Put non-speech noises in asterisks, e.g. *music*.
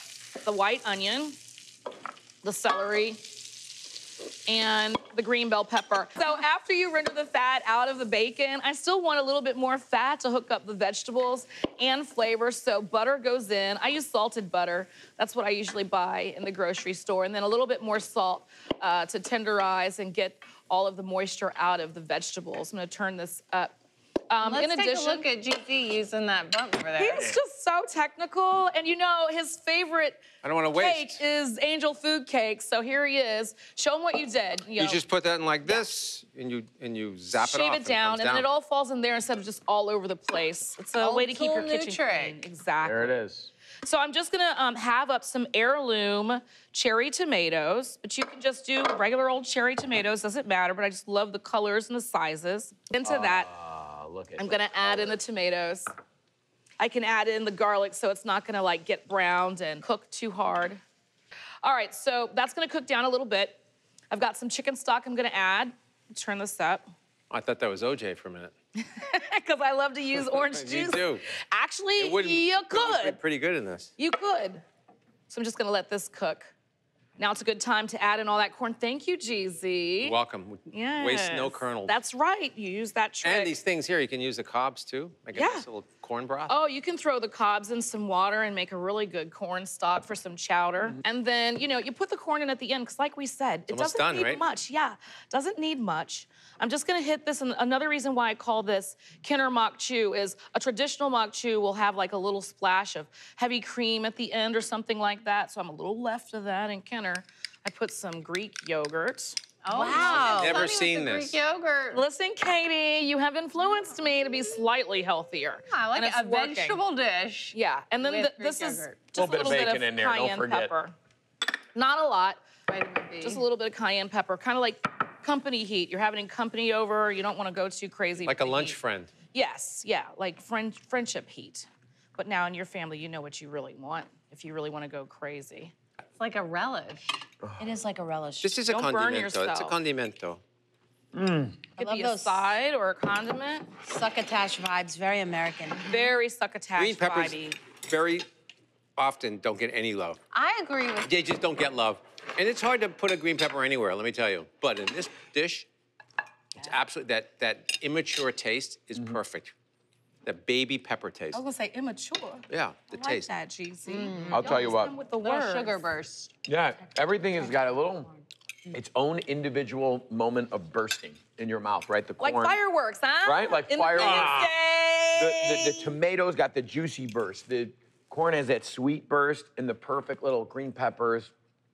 the white onion, the celery, and the green bell pepper. So after you render the fat out of the bacon, I still want a little bit more fat to hook up the vegetables and flavor. So butter goes in. I use salted butter. That's what I usually buy in the grocery store. And then a little bit more salt uh, to tenderize and get all of the moisture out of the vegetables. I'm gonna turn this up. Um, Let's in take addition, a look at GZ using that bump over there. He's just so technical, and you know his favorite I don't want to cake waste. is angel food cake. So here he is. Show him what you did. You, you know. just put that in like this, and you and you zap Shave it off. it down, and, down. then it all falls in there instead of just all over the place. It's a Old way to keep your kitchen clean. Exactly. There it is. So I'm just gonna um, have up some heirloom cherry tomatoes, but you can just do regular old cherry tomatoes, doesn't matter, but I just love the colors and the sizes. Into that, Ah, look at I'm gonna add in the tomatoes. I can add in the garlic so it's not gonna like get browned and cook too hard. All right, so that's gonna cook down a little bit. I've got some chicken stock I'm gonna add. Turn this up. I thought that was OJ for a minute. *laughs* Because I love to use *laughs* orange juice. You juice. do. Actually, It wouldn't- you it would be could. pretty good in this. You could. So I'm just gonna let this cook. Now it's a good time to add in all that corn. Thank you, GZ. You're welcome. Yes. Waste no kernels. That's right. You use that trick. and these things here, you can use the cobs too. Make Yeah. a nice little corn broth. Oh, you can throw the cobs in some water and make a really good corn stock for some chowder. Mm-hmm. And then, you know, you put the corn in at the end, because like we said, it doesn't done, need right? much. Yeah, doesn't need much. I'm just gonna hit this, and another reason why I call this Kenner maque choux is a traditional maque choux will have like a little splash of heavy cream at the end or something like that. So I'm a little left of that in Kenner. I put some Greek yogurt. Oh, Wow. look at Never seen this. Greek yogurt. Listen, Katie, you have influenced me to be slightly healthier. Ah, I like and it. it's a working. vegetable dish. Yeah, and then the, Greek this is yogurt. just Little bit a of little bit bacon of in there, don't cayenne forget. pepper. Not a lot, Vitamin B. just a little bit of cayenne pepper, kind of like company heat. You're having company over, you don't want to go too crazy. like a lunch heat. friend. Yes, yeah, like friend, friendship heat. But now in your family, you know what you really want if you really want to go crazy. It's like a relish. It is like a relish. This is a Don't burn condimento. It's a yourself. condimento. Could love be a those. side or a condiment. Succotash vibes, very American. Very succotash Green peppers vibey. very often don't get any love. I agree with They just don't get love. And it's hard to put a green pepper anywhere, let me tell you. But in this dish, it's absolutely, that, that immature taste is Mm-hmm. perfect. The baby pepper taste. I was gonna say immature. Yeah, the I like taste. that, GZ. Mm. I'll tell you what. With the little sugar burst. Yeah, everything has got a little, its own individual moment of bursting in your mouth, right? The corn. Like fireworks, huh? Right? Like Independence fireworks. The, Day. Ah. the, the tomatoes got the juicy burst. The corn has that sweet burst and the perfect little green peppers